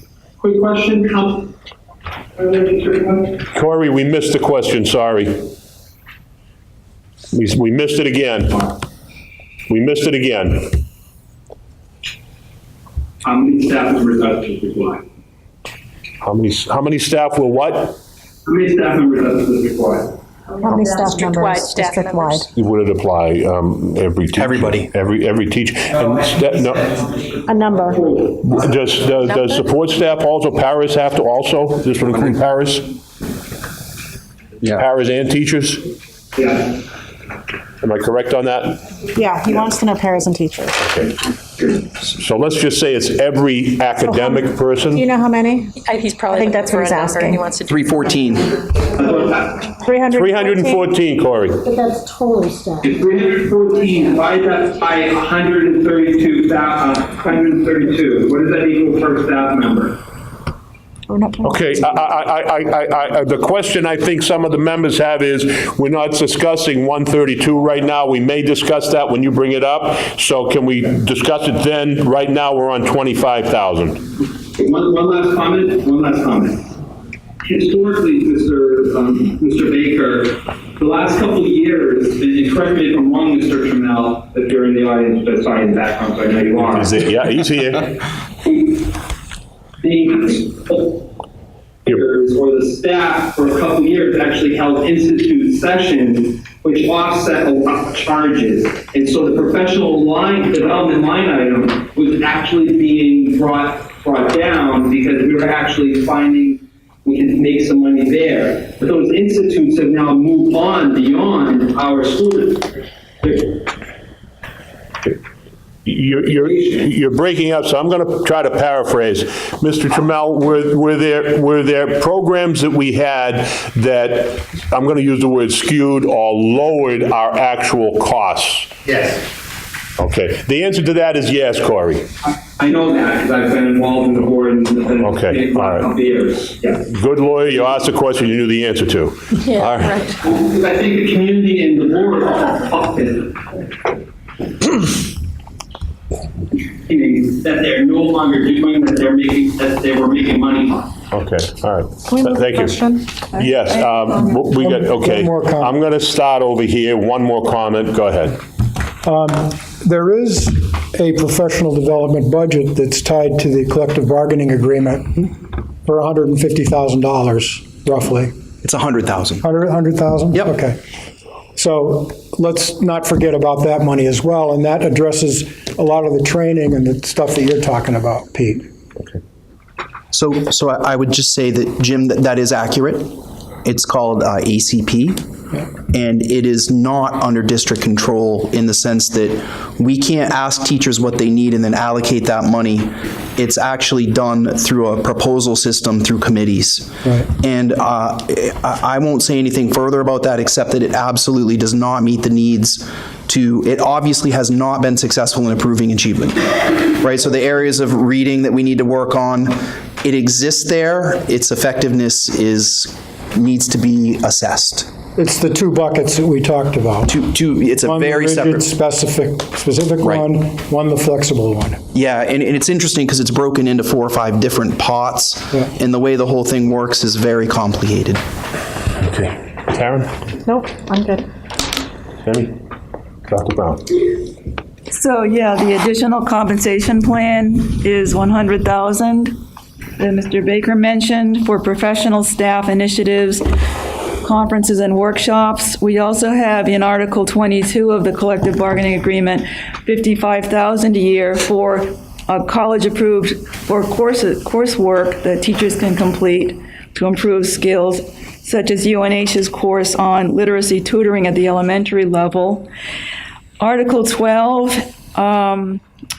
Quick question, um, related to one. Corey, we missed the question, sorry. We we missed it again. We missed it again. how many staff members are to required? How many, how many staff will what? How many staff members are to required? How many staff District-wide members, staff district-wide? members. Would it apply um, every teacher? Everybody. Every, every teacher? And sta- no, A number. Does, does does support staff also, paras have to also? This would include paras? Yeah. Paras and teachers? Yeah. Am I correct on that? Yeah, he wants to know paras and teachers. Okay. So let's just say it's every academic person? Do you know how many? I- He's I probably. think looking that's what for a he's number, asking. He wants to. 314. 314? 314, Corey. But that's total staff. If 314, why is that by 132, thou- uh, 132? What does that equal per staff member? We're not counting. Okay, I, I, I- I, I, I, the question I think some of the members have is, we're not discussing 132 right now, we may discuss that when you bring it up, so can we discuss it then? Right now, we're on 25,000. One, one last comment, one last comment. Historically, Mr. Um, Mr. Baker, the last couple of years, and you correct me if I'm wrong, Mr. Trammell, if you're in the audience, but sorry, in the background, so I know you are. Is it, yeah, he's here. the workers or the staff for a couple of years actually held institute sessions which offset a lot of charges. And so the professional line, development line item was actually being brought, brought down because we were actually finding we can make some money there. But those institutes have now moved on beyond our students. You're, you're, you're breaking up, so I'm going to try to paraphrase. Mr. Trammell, were, were there, were there programs that we had that, I'm going to use the word skewed or lowered our actual costs? Yes. Okay, the answer to that is yes, Corey. I know that because I've been involved in the board and the Okay, all right. for the years. Yeah. Good lawyer, you asked a question you knew the answer to. All right. Because I think the community and the board are often that they're no longer doing, that they're making, that they were making money on. Okay, all right. Can we Thank move the you. question? Yes, um, w- we got, okay. One more comment. I'm going to start over here, one more comment, go ahead. There is a professional development budget that's tied to the collective bargaining agreement for $150,000 roughly. It's 100,000. 100, 100,000? Yep. Okay. So let's not forget about that money as well, and that addresses a lot of the training and the stuff that you're talking about, Pete. So, so I I would just say that, Jim, that that is accurate. It's called uh, ACP, and it is not under district control in the sense that we can't ask teachers what they need and then allocate that money. It's actually done through a proposal system through committees. And uh, I I won't say anything further about that, except that it absolutely does not meet the needs to, it obviously has not been successful in improving achievement, right? So the areas of reading that we need to work on, it exists there, its effectiveness is, needs to be assessed. It's the two buckets that we talked about. To, to, it's a One, the very rigid, separate, specific, specific Right. one, one, the flexible one. yeah, and, and it's interesting because it's broken into four or five different pots, Yeah. and the way the whole thing works is very complicated. Okay. Karen, Nope, I'm good. Tammy, Dr. Brown. So, yeah, the additional compensation plan is 100,000 that Mr. Baker mentioned for professional staff initiatives, conferences and workshops. We also have in Article 22 of the collective bargaining agreement, 55,000 a year for uh, college-approved, for courses, coursework that teachers can complete to improve skills, such as UNH's course on literacy tutoring at the elementary level. Article 12 um,